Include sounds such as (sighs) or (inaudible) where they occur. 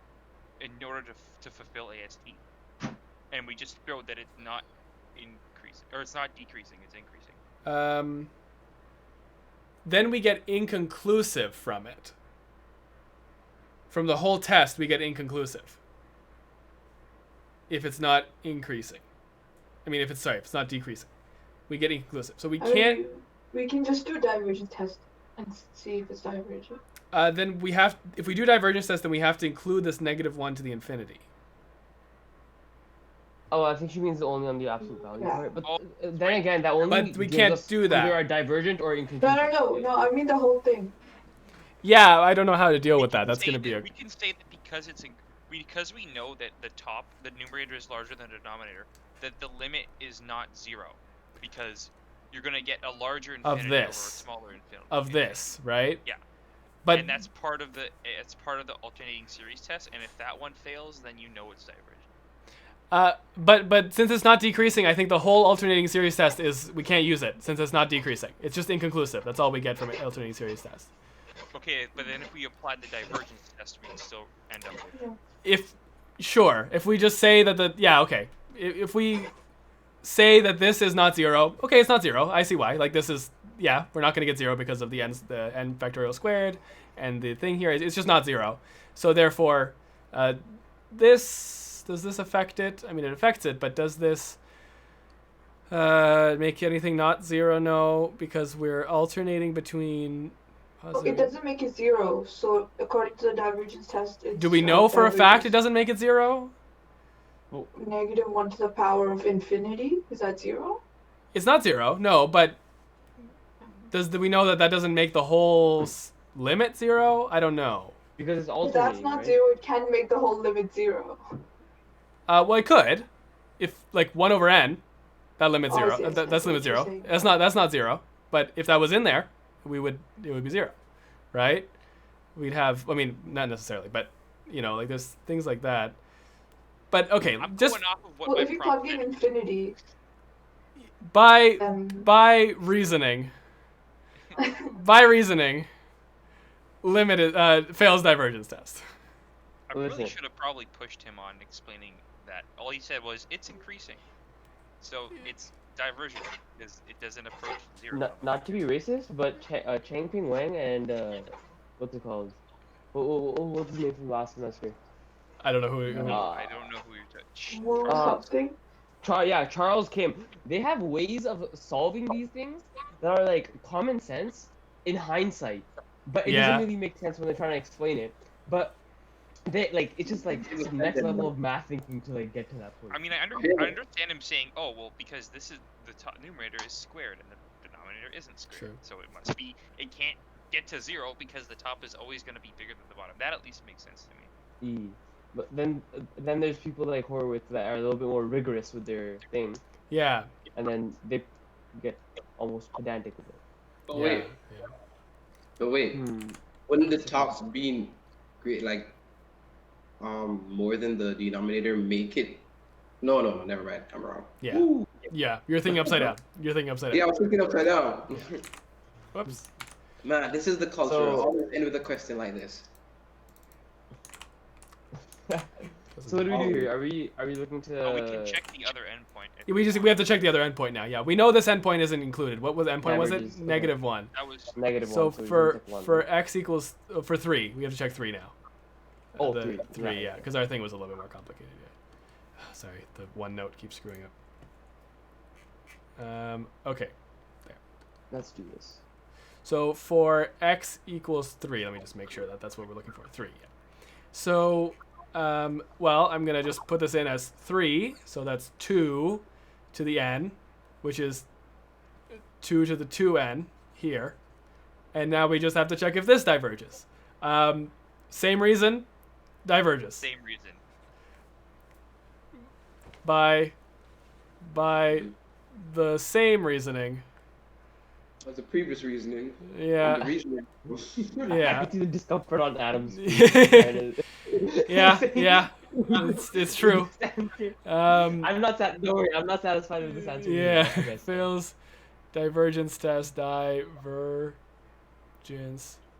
in order to, f- to fulfill AST. And we just showed that it's not increasing, or it's not decreasing, it's increasing. Um, then we get inconclusive from it. From the whole test, we get inconclusive. If it's not increasing, I mean, if it's sorry, if it's not decreasing, we get inconclusive. So we I mean, can't. we can just do a divergence test and s- see if it's divergent. Uh, then we have, if we do divergence test, then we have to include this negative one to the infinity. Oh, I think she means only on the absolute value Yeah. part. But Oh. uh, then again, that only But we gives can't us do that. Either a divergent or inconsistent. No, no, no, no. I mean the whole thing. Yeah, I don't know how to deal We with that. can That's say going to be a. We can say that because it's, in- because we know that the top, the numerator is larger than the denominator, that the limit is not zero. Because you're going to get a larger infinity over a this. smaller infinity. of this, right? Yeah. But and that's part of the it's part of the alternating series test. And if that one fails, then you know it's divergent. uh, but but since it's not decreasing, I think the whole alternating series test is we can't use it since it's not decreasing. It's just inconclusive. That's all we get from an alternating series test. Okay, but then if we applied the divergence test, we'd still end up with If sure, if we just say that the yeah okay, if, if we say that this is not zero, okay, it's not zero. I see why. Like this is yeah, we're not gonna get zero because of the n the n factorial squared, and the thing here is it's just not zero. So therefore, uh, this does this affect it? I mean, it affects it, but does this uh, make anything not zero? No, because we're alternating between. Oh, it doesn't make it zero. So according to the divergence test, it's Do we uh, know for a fact it divergence doesn't make it zero? negative one to the power of infinity. Is that zero? It's not zero, no, but does do we know that that doesn't make the whole s- limit zero? I don't know. Because it's If alternating. that's not right? zero. It can make the whole limit zero. Uh, well, it could, if like one over n, that limits Oh, I zero. see, I uh, see, that- I that's see limit what you're zero. saying. That's not that's not zero. But if that was in there, we would it would be zero, right? We'd have. I mean, not necessarily, but you know, like there's things like that. But okay, I'm just going off of what Well, my if you prompt plug in is. infinity, by then by reasoning, by reasoning, limit is- uh, fails divergence test. I really Listen. should have probably pushed him on explaining that. All he said was it's increasing, so it's divergent because it doesn't approach zero. Not, not to be racist, but Ch- uh, Chang Ping Wang and uh, what's it called? What, what, what's his name from last semester? I don't know who. who- Uh, I don't know who you're talking. Shh, or Charles. Uh, something. Char- yeah, Charles Kim. They have ways of solving these things that are like common sense in hindsight, but it Yeah. doesn't really make sense when they're trying to explain it. But they like it's just like it's the next level of math thinking to like get to that point. I mean, I, under- I understand him saying, "Oh, well, because this is the top numerator is squared and the denominator isn't squared, True. so it must be it can't get to zero because the top is always going to be bigger than the bottom." That at least makes sense to me. E. But then then there's people like Horowitz that are a little bit more rigorous with their thing, yeah. and then they get almost pedantic with it. But yeah, Oh, wait, yeah. but wait, Hmm. wouldn't the tops being great like um more than the denominator make it? No, no, no, never mind. I'm wrong. Yeah. Woo! Yeah, you're thinking upside down. You're thinking upside Yeah, I down. was thinking upside down. Whoops. (laughs) Man, this is the culture. So- Always end with a question like this. (laughs) So what do we do here? Are we are we looking to? but Oh, we can check the other endpoint. if Uh, We just we have to check the other endpoint now. Yeah, we know this endpoint isn't included. What was the endpoint? Was Averages, it okay. negative one? that was negative So one, we can for check one. for x equals uh, for three, we have to check three now. Oh, the three, Three, yeah, yeah. because our thing was a little bit more complicated. Yeah. (sighs) Sorry, the one note keeps screwing up. Um. Okay. let's do this. So for x equals 3, let me just make sure that that's what we're looking for. 3, yeah. So, um, well, I'm going to just put this in as 3. So that's 2 to the n, which is 2 to the 2n here. And now we just have to check if this diverges. Um, same reason, diverges. same reason. By, by the same reasoning. That's the previous reasoning. Yeah. (laughs) The reasoning. I yeah. could see the discomfort (laughs) on Adam's. yeah, yeah. It's, it's true. Um, (laughs) I'm not sat. Don't worry, I'm not satisfied with this answer. yeah, (laughs) either, I guess. fails divergence test, divergence